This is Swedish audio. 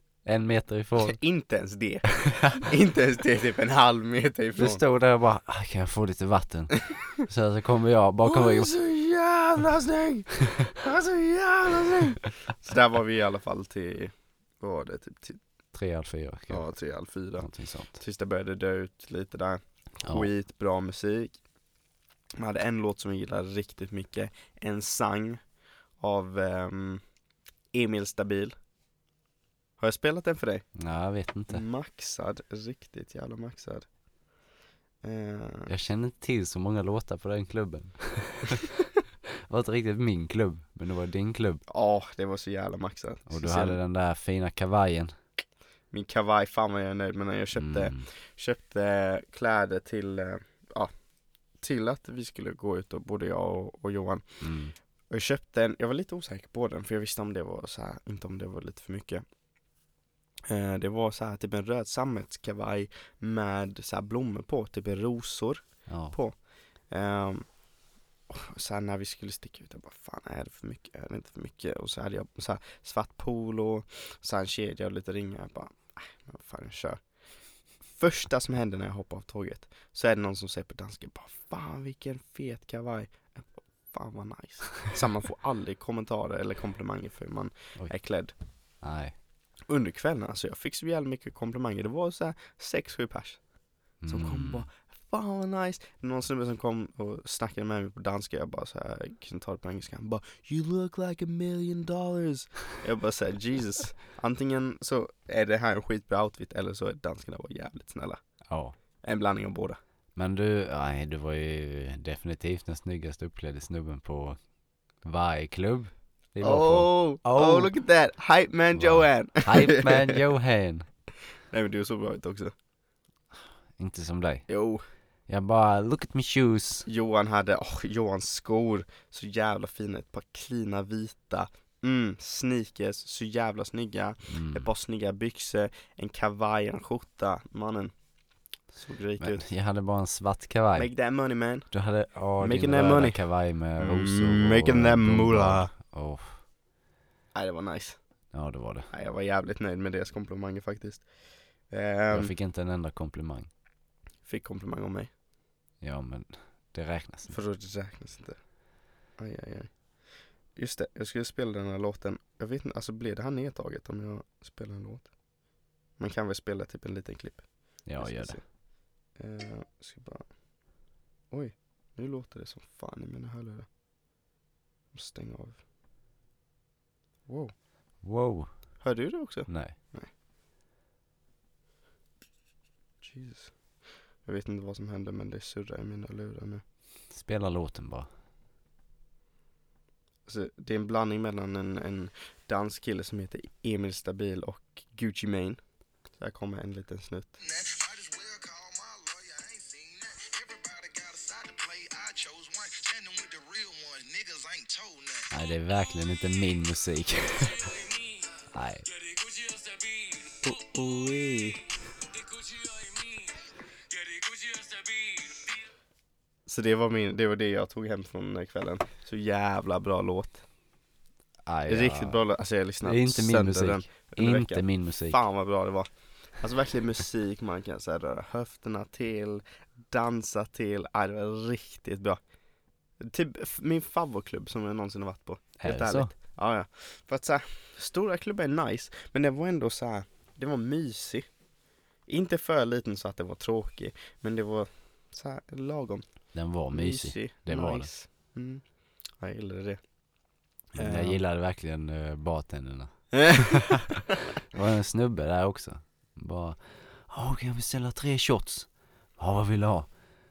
en meter ifrån. Inte ens det. inte ens det, typ en halv meter ifrån. Du stod där och bara, "Ah, kan jag få lite vatten? Sen så kommer jag bakom Hon är ryggen. så jävla snygg! Hon är så jävla snygg! Så där var vi i alla fall till, vad var det, typ till, Tre, halv fyra kanske. ja, tre, halv fyra. Någonting sånt. Tills det började dö ut lite där. Ja. Skitbra musik. Man hade en låt som jag gillade riktigt mycket. En sang av ehm, Emil Stabil. Har jag spelat den för dig? Nej, jag vet inte. Maxad, riktigt jävla maxad. Eh, Jag känner inte till så många låtar på den klubben. det var inte riktigt min klubb, men det var din klubb. Ja, det var så jävla maxat. Och du Speciellt hade den där fina kavajen. Min kavaj, fan vad jag är nöjd med den. Jag köpte, Mm. köpte kläder till, eh, ja, till att vi skulle gå ut och både jag och, och Johan. Mm. Och jag köpte en, jag var lite osäker på den för jag visste om det var så här, inte om det var lite för mycket. Eh, det var så här typ en röd sammetskavaj med så här blommor på, typ rosor. Ja. Um, så här när vi skulle sticka ut, jag bara fan är det för mycket, är det inte för mycket? Och så hade jag så här, svart polo, så här en kedja och lite ringar, jag bara nej men vad fan jag kör. Första som händer när jag hoppar av tåget, så är det någon som säger på danska, bara fan vilken fet kavaj. Jag bara, Fan vad nice. Så här, man får aldrig kommentarer eller komplimanger för hur man Oj. är klädd. Nej. Under kvällen, alltså jag fick så jävla mycket komplimanger. Det var så här 6-7 pers som Mm. kom och bara Fan vad nice! Någon snubbe som kom och snackade med mig på danska, jag bara såhär, jag kunde inte ta det på engelska, han bara You look like a million dollars! Jag bara såhär, Jesus Antingen så är det här en skitbra outfit eller så är danskarna bara jävligt snälla Ja. En blandning av båda Men du, nej, du var ju definitivt den snyggast uppklädde snubben på varje klubb vi var på. Oh, oh, Oh. look at that! Hype man Wow. Joanne! Hype man Johan. Nej men du såg bra ut också Inte som dig. Jo, Jag bara, look at my shoes. Johan hade, åh Johans skor, så jävla fina, ett par klina vita Mm, sneakers, så jävla snygga Mm. Ett par snygga byxor, en kavaj, en skjorta. Mannen. Såg rik Men ut. jag hade bara en svart kavaj. Make that money man. Du hade, åh, Making din that röda money. kavaj med Mm, rosor making och that blommor. moolah. Åh, Nej det var nice. ja det var det. Nej, jag var jävligt nöjd med deras komplimanger faktiskt. Ehm, Jag fick... fick inte en enda komplimang. komplimang om mig. Ja men, det räknas inte. För det räknas inte. Aj, aj, aj. Just det, jag skulle spela den här låten. Jag vet inte, alltså blir det här nedtaget om jag spelar en låt? Man kan väl spela typ en liten klipp? Ja, ska gör det. se. Eh, ska bara... Oj, nu låter det som fan i mina hörlurar. Måste stänga av. Wow. Wow, Hör du det också? nej. Jesus. Jag vet inte vad som händer men det surrar i mina lurar nu. Spela låten bara. Alltså, det är en blandning mellan en, en dansk kille som heter Emil Stabil och Gucci Mane. Så här kommer en liten snutt. I just well call my lawyer, I ain't seen nothing. Everybody got a side to play, I chose one. Standing with the real ones, niggas ain't told nothing. Nej det är verkligen inte min musik. nej. Så det var, min, det var det jag tog hem från den här kvällen. Så jävla bra låt. nej ja. Riktigt bra låt. Alltså jag lyssnade Det är inte min sönder musik. den under Inte veckan. min musik. Fan vad bra det var. Alltså verkligen musik man kan så här, röra höfterna till, dansa till. Ja, det var riktigt bra. Typ f- min favoritklubb som jag någonsin har varit på. Är Helt det så? ärligt. Ja, ja. För att så här, stora klubbar är nice, men det var ändå så här, det var mysig. Inte för liten så att det var tråkig, men det var så här lagom. Den var mysig. Det var nice. Mm. Jag gillade det. Men Jag Eh. gillade verkligen uh, bartenderna. Det var en snubbe där också. Bara, ja kan jag beställa tre shots? Ja vad vill du ha?